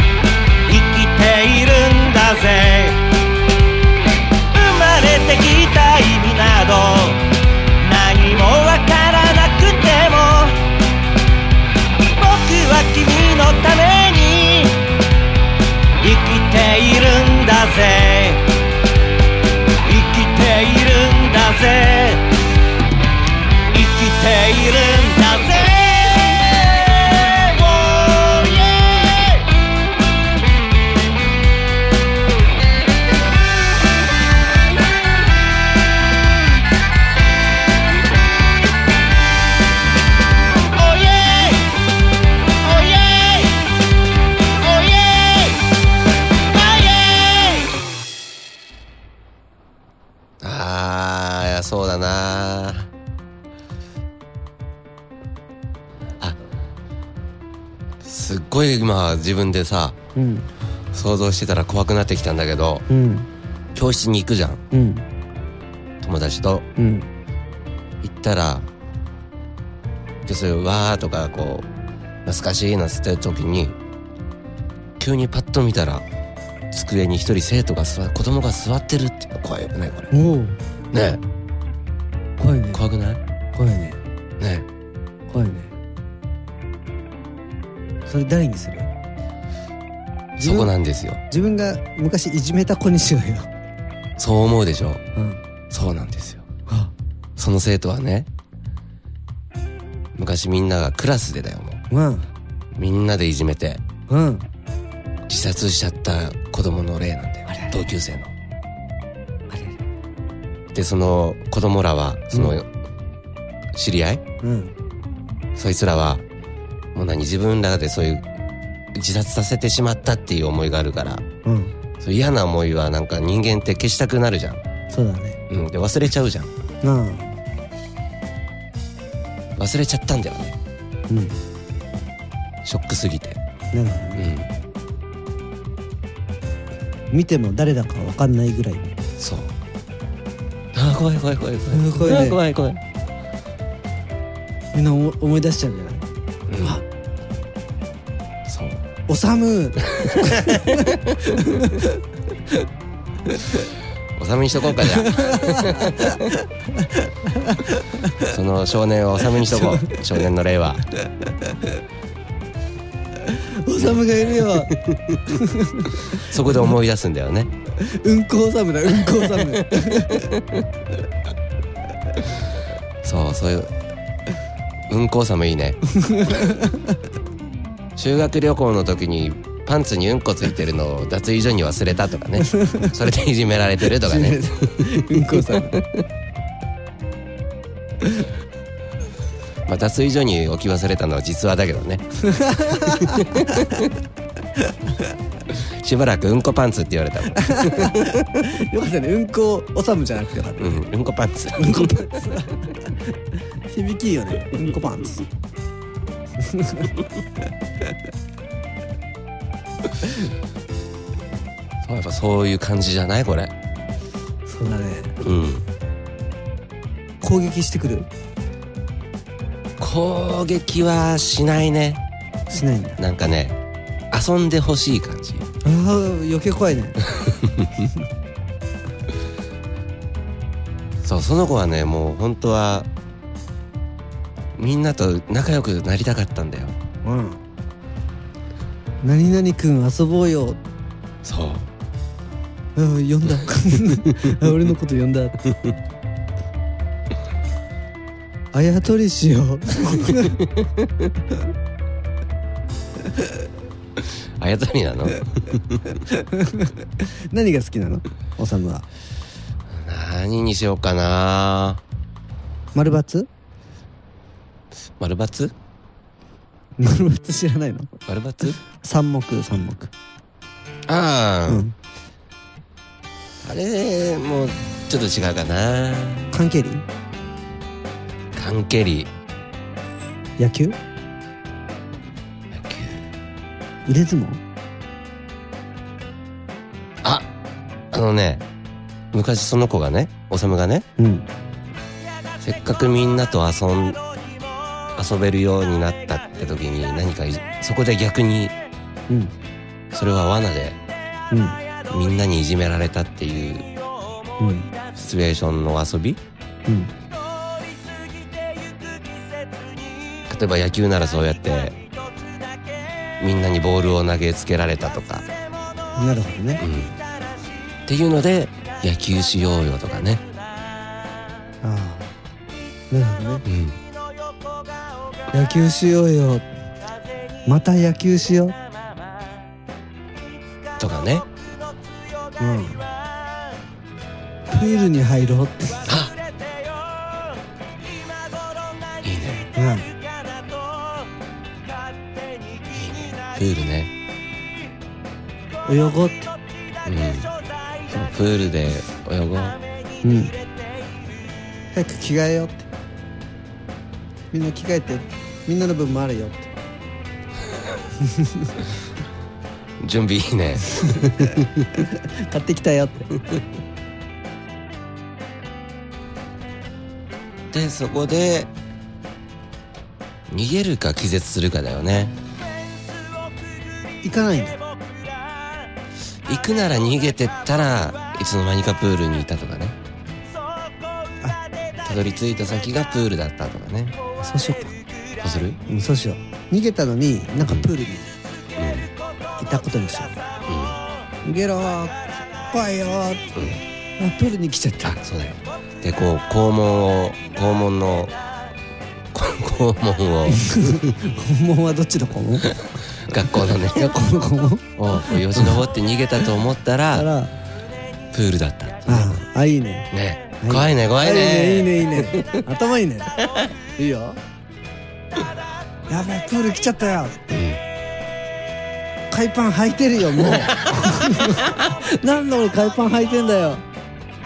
生きているんだぜ生まれてきた意味など何もわからなくても僕は君のために生きているんだぜ生きているんだぜ生きているんだぜ Oh, yeah! おいえいおいえいおいえいバイエイあーいやそうだなあすっごい今自分でさうん想像してたら怖くなってきたんだけどうん教室に行くじゃんうん友達とうん行ったらでそれわーとかこう懐かしいなって言った時に急にパッと見たら机に一人生徒が座子供が座ってるって怖いよねこれおおね怖いねえ怖くない怖いねね怖いねそれ誰にするえそこなんですよ自分が昔いじめた子にしようよ、そう思うでしょうん、そうなんですよあその生徒はね昔みんながクラスでだよもうんうみんなでいじめてうん自殺しちゃった子供の例なんだよあれあれ同級生のあれでその子供らはその、う知り合いうんそいつらはもう何自分らでそういう自殺させてしまったっていう思いがあるからうんそう嫌な思いはなんか人間って消したくなるじゃん、そうだねうん、で忘れちゃうじゃんなあ忘れちゃったんだよねうんショックすぎてなんかうん見ても誰だかわかんないぐらいそうあー怖い怖い怖い怖いうん怖いねあー怖い怖いみんな思思い出しちゃうんじゃないうんそうおさむおさめにしとこうかじゃあ その少年をおさめにしとこう少年の霊はおさむがいるよそこで思い出すんだよねうんこおさむだうんこおさむそうそういううんこさもいい ね修学旅行の時にパンツにうんこついてるのを脱衣所に忘れたとかねそれでいじめられてるとかねうんこおさむまあ脱衣所に置き忘れたのは実話だけど ねしばらくうんこパンツって言われたもんよかったねうんこおさむじゃなくてよかっうん、うんこパンツ。たうんこパンツ響きいいよねうんこパンツそうやっぱそういう感じじゃないこれ。そうだねうん。攻撃してくる攻撃はしないね。しないんだなんかね、遊んでほしい感じ。あー余計怖いねそう、その子はね、もう本当は、みんなと仲良くなりたかったんだよ。うん何々くん遊ぼうよそう。あー呼んだ あ俺のこと呼んだあやとりしようあやとりなの何が好きなのおさむは何にしようかな丸抜丸抜丸抜知らないの丸抜三目三目ああ、うんあれ、もう、ちょっと違うかな関係輪関係理。野球野球腕相撲ああのね昔その子がねおさむがねうんせっかくみんなと遊ん遊べるようになったって時に何かいそこで逆にうんそれは罠でうんみんなにいじめられたっていううんシチュエーションの遊びうん例えば野球ならそうやってみんなにボールを投げつけられたとか、なるほどうねん、っていうので野球しようよとかね、ああなるほどねうん、野球しようよまた野球しようとかねうんプールに入ろうってあいいねうんプールね泳ごうってうんプールで泳ごううん早く着替えようってみんな着替えてみんなの分もあるよって準備いい ね買ってきたよってでそこで逃げるか気絶するかだよね行かないんだ行くなら逃げてったらいつの間にかプールにいたとかねたどり着いた先がプールだったとかねそうしようかどうするうんそうしよう逃げたのになんかプールにいたことにしよう逃げろー怖いよーってうん、うんうん、あプールに来ちゃったあそうだよでこう肛門を肛門のこ肛 門を肛門はどっちの肛 門学校のねいやこの肛を門よじ登って逃げたと思ったかららあプールだったってああいいねねはい怖いね怖いいいねねいいねいいね頭い いねいいよ やべえプール来ちゃったよ海パン履いてるよもうなんで俺海パン履いてんだよ